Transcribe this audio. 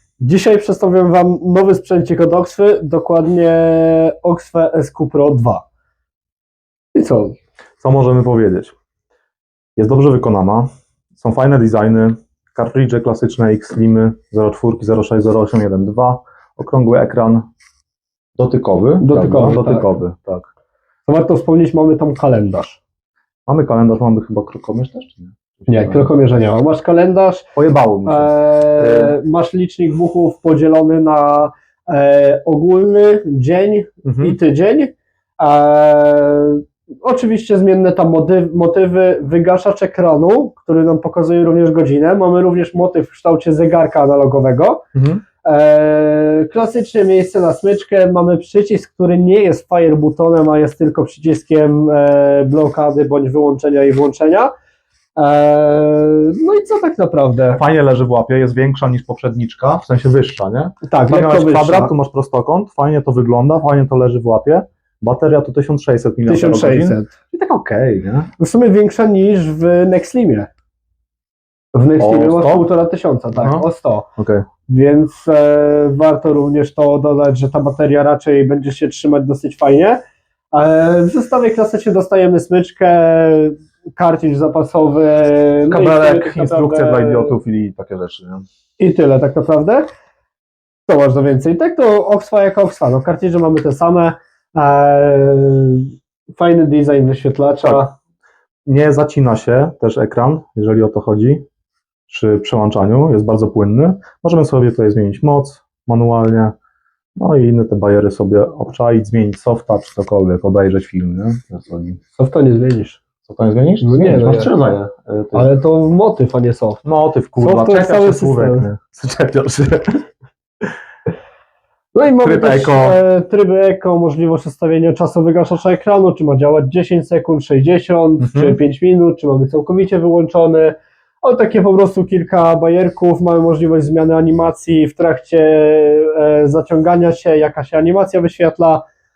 Dzisiaj przedstawiam Wam nowy sprzęcik od Oxfy, dokładnie Oxfy SQ Pro 2. I co? Co możemy powiedzieć? Jest dobrze wykonana, są fajne designy, kartridże klasyczne X-Limy 04, 06, 08, 1.2, okrągły ekran, dotykowy. Dotykowy, tak. Dotykowy, tak. Co warto wspomnieć, mamy tam kalendarz. Mamy kalendarz, mamy chyba krokomierz też, czy nie? Nie, krokomierza nie ma. Masz kalendarz, Pojebało mi się. e, masz licznik buchów podzielony na e, ogólny dzień Mhm. i tydzień. E, oczywiście zmienne tam motyw, motywy, wygaszacz ekranu, który nam pokazuje również godzinę. Mamy również motyw w kształcie zegarka analogowego. Mhm. E, klasycznie miejsce na smyczkę. Mamy przycisk, który nie jest fire buttonem, a jest tylko przyciskiem e, blokady bądź wyłączenia i włączenia. E, no i co tak naprawdę? Fajnie leży w łapie, jest większa niż poprzedniczka, w sensie wyższa, nie? Tak, Tak, lekko wyższa. kwadrat, tu masz prostokąt, fajnie to wygląda, fajnie to leży w łapie. Bateria to 1600 mAh. 1600. I tak okej, nie? W sumie większa niż w Nextlimie. W Nextlimie O masz 100? półtora tysiąca, tak, No. o 100. Okej. Więc e, warto również to dodać, że ta bateria raczej będzie się trzymać dosyć fajnie. E, w zestawie klasycznie dostajemy smyczkę, kartridż zapasowy, no Kabelek, tak instrukcja dla idiotów i takie rzeczy, nie? I tyle tak naprawdę. Co masz do więcej? Tak to Oxfa jak Oxfa. No kartridże mamy te same. E, fajny design wyświetlacza. Tak. Nie zacina się też ekran, jeżeli o to chodzi, przy przełączaniu, jest bardzo płynny. Możemy sobie tutaj zmienić moc manualnie, no i inne te bajery sobie obczaić, zmienić softa czy cokolwiek, obejrzeć film, nie? To Softa nie zmienisz. Co tam zmienisz? No nie, Zmienisz, no masz nie. trzy rodzaje. tych- Ale to motyw, a nie soft. No ty w kurwa, Soft to jest cały system. nie? Czepiasz się. No i mamy Tryb też eko. E, tryby eko, możliwość ustawienia czasu wygaszacza ekranu, czy ma działać 10 sekund, 60, Mhm. czy 5 minut, czy mamy całkowicie wyłączony. O takie po prostu kilka bajerków, mamy możliwość zmiany animacji w trakcie e, zaciągania się, jaka się animacja wyświetla.